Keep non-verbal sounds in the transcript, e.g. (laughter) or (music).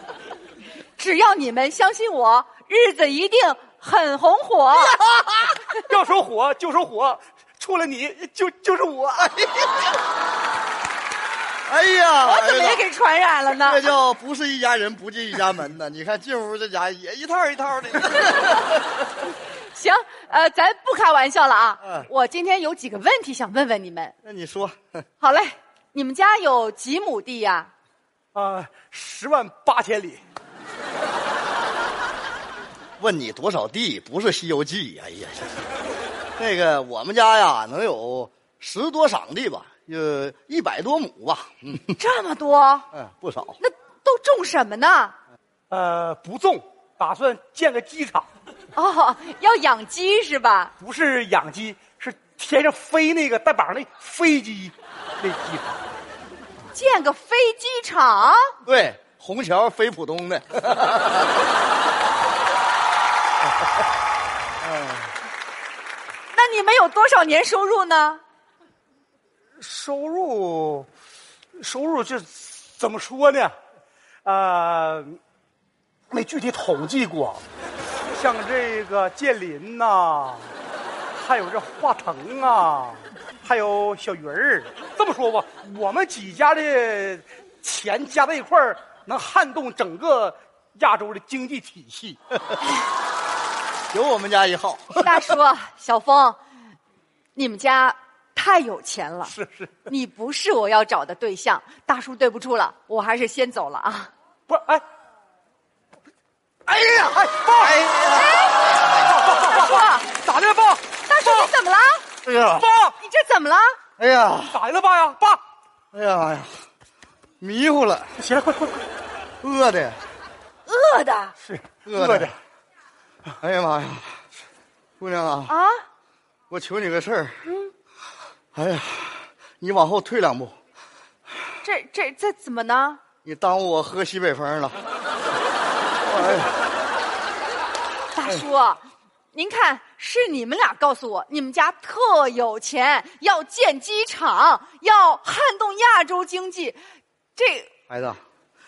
只要你们相信我，日子一定很红火。要说火就说火，除了你就就是我。哎呀， (laughs) 我怎么也给传染了 (laughs) 呢这？叫不是一家人不进一家门呐！你看进屋这家也一套一套的。 (laughs) 行，呃，咱不开玩笑了啊。嗯我今天有几个问题想问问你们。那你说，好嘞，你们家有几亩地呀、 (laughs) 啊，十万八千里，问你多少地？不是《西游记》。哎呀，那个我们家呀，能有十多晌地吧，有一百多亩吧。嗯这么多，嗯，不少。那都种什么呢？呃，不种，打算建个鸡场，哦，要养鸡是吧？不是养鸡，是天上飞那个带膀那飞机，那鸡场。建个飞机场？对，虹桥飞浦东的。那你们有多少年收 (laughs) 入呢？收入，收入这怎么说呢？呃，没具体统计过，像这个建林呐、还有这化成啊，还有小鱼儿。这么说吧，我们几家的钱加在一块儿，能撼动整个亚洲的经济体系。有我们家一号。大叔、啊小峰，你们家太有钱了。是是，你不是我要找的对象，大叔对不住了，我还是先走了啊。不是哎。哎呀！哎，爸！哎大叔，啊咋的了，爸？大叔你怎么了？哎呀，爸，你这怎么了？哎呀，咋的了，爸呀？爸，哎呀哎呀，迷糊了，起来，快快快！饿的，饿的是饿的。哎呀妈呀，姑娘啊，啊？我求你个事儿。嗯哎呀，你往后退两步，这这这怎么呢？你耽误我喝西北风了。大叔，您看，是你们俩告诉我，你们家特有钱，要建机场，要撼动亚洲经济，这孩子，